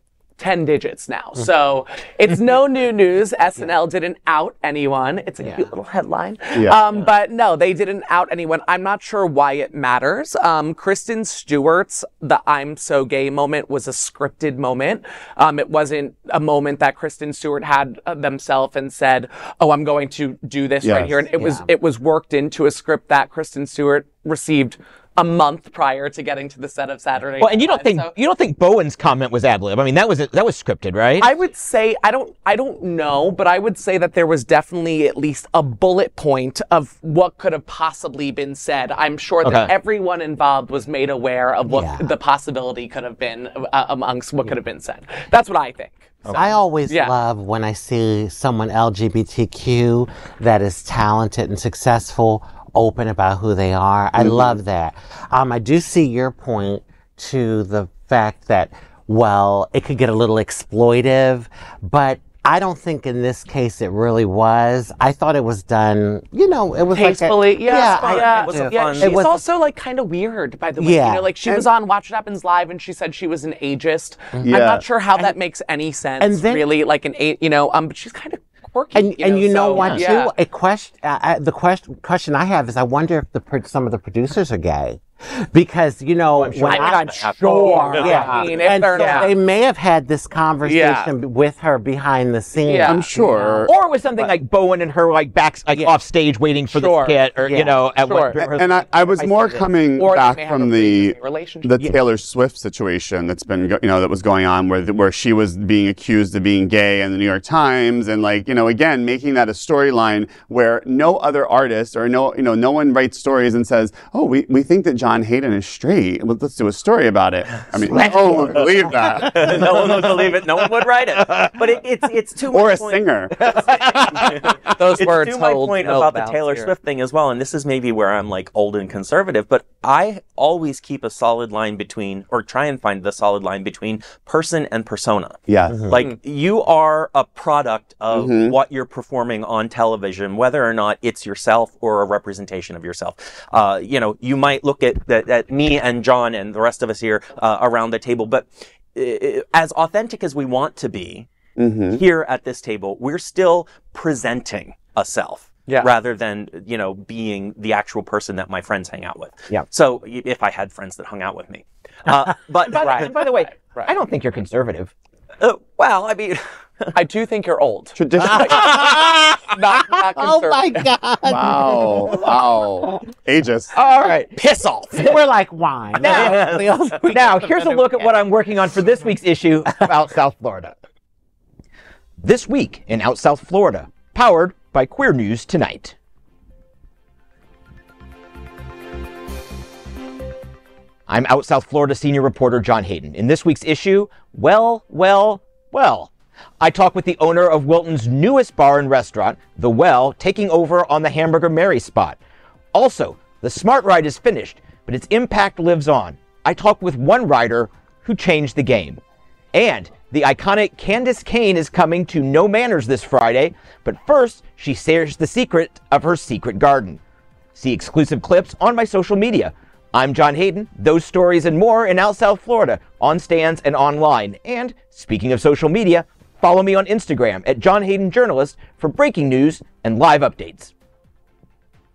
10 digits now. So it's no new news. SNL didn't out anyone. It's a cute little headline. Yeah. Um, but no, they didn't out anyone. I'm not sure why it matters. Um, Kristen Stewart's The I'm So Gay moment was a scripted moment. Um, it wasn't a moment that Kristen Stewart had uh, themselves and said, oh, I'm going to do this right here. And it was, it was worked into a script that Kristen Stewart received a month prior to getting to the set of Saturday. Well, and you don't think So- you don't think Bowen's comment was ad lib. I mean, that was that was scripted, right? I would say I don't I don't know, but I would say that there was definitely at least a bullet point of what could have possibly been said. I'm sure that Okay. everyone involved was made aware of what Yeah. the possibility could have been uh, amongst what could have been said. That's what I think. So- I always Yeah. love when I see someone LGBTQ that is talented and successful, open about who they are. I love that. Um, I do see your point to the fact that, well, it could get a little exploitive, but I don't think in this case it really was. I thought it was done, you know, it was Tastefully, like a, yeah, I- yeah, It was yeah. fun- She's It was- also like kind of weird, by the way. Yeah. You know, like she was on Watch What Happens Live, and she said she was an ageist. Yeah. I'm not sure how that makes any sense. and then- really, like an eight, you know, um, but she's kind of And and you know what yeah. too? A question. Uh, uh, the question question I have is, I wonder if the some of the producers are gay, because you know when I mean, I'm Sure. sure. Yeah. I mean, and they're so not- they may have had this conversation with her behind the scenes. Yeah. I'm sure. or it was something like Bowen and her like back like off stage waiting for Sure. the skit, or Yeah. you know, at Sure. what, and I, I was more coming Or back from the relationship. the Taylor Swift situation that's been you know that was going on where where she was being accused of being gay in the New York Times and like you know again making that a storyline where no other artist or no you know no one writes stories and says oh we, we think that John Hayden is straight. Well, let's do a story about it. I mean, no one would believe that. no one would believe it. No one would write it. But it, it's it's too much. or my a point. singer. Those it's words to my hold point no about the bounds Taylor here. Swift thing as well, and this is maybe where I'm like old and conservative, but I always keep a solid line between, or try and find the solid line between person and persona. Yeah. Mm-hmm. Mm-hmm. Like you are a product of mm-hmm. what you're performing on television, whether or not it's yourself or a representation of yourself. Uh, you know, you might look at, at, at me and John and the rest of us here uh, around the table, but uh, as authentic as we want to be here at this table, we're still presenting a self. Yeah. Rather than, you know, being the actual person that my friends hang out with. Yeah. So if I had friends that hung out with me. Uh, but, By, Right. by the way, Right. I don't think you're conservative. uh, well, I mean, I do think you're old. Tradition. Not, not Oh my. God. wow. Wow. Ageist. All right. piss off. We're like wine. Now, now, here's a look at what I'm working on for this week's issue about South Florida. This week in Out South Florida, powered by Queer News Tonight. I'm Out South Florida senior reporter John Hayden. In this week's issue, well, well, well. I talk with the owner of Wilton's newest bar and restaurant, The Well, taking over on the Hamburger Mary spot. Also, the Smart Ride is finished, but its impact lives on. I talk with one rider who changed the game. And the iconic Candace Kane is coming to No Manners this Friday, but first, she shares the secret of her secret garden. See exclusive clips on my social media. I'm John Hayden. Those stories and more in Out South Florida, on stands and online. And speaking of social media, follow me on Instagram at John Hayden Journalist for breaking news and live updates.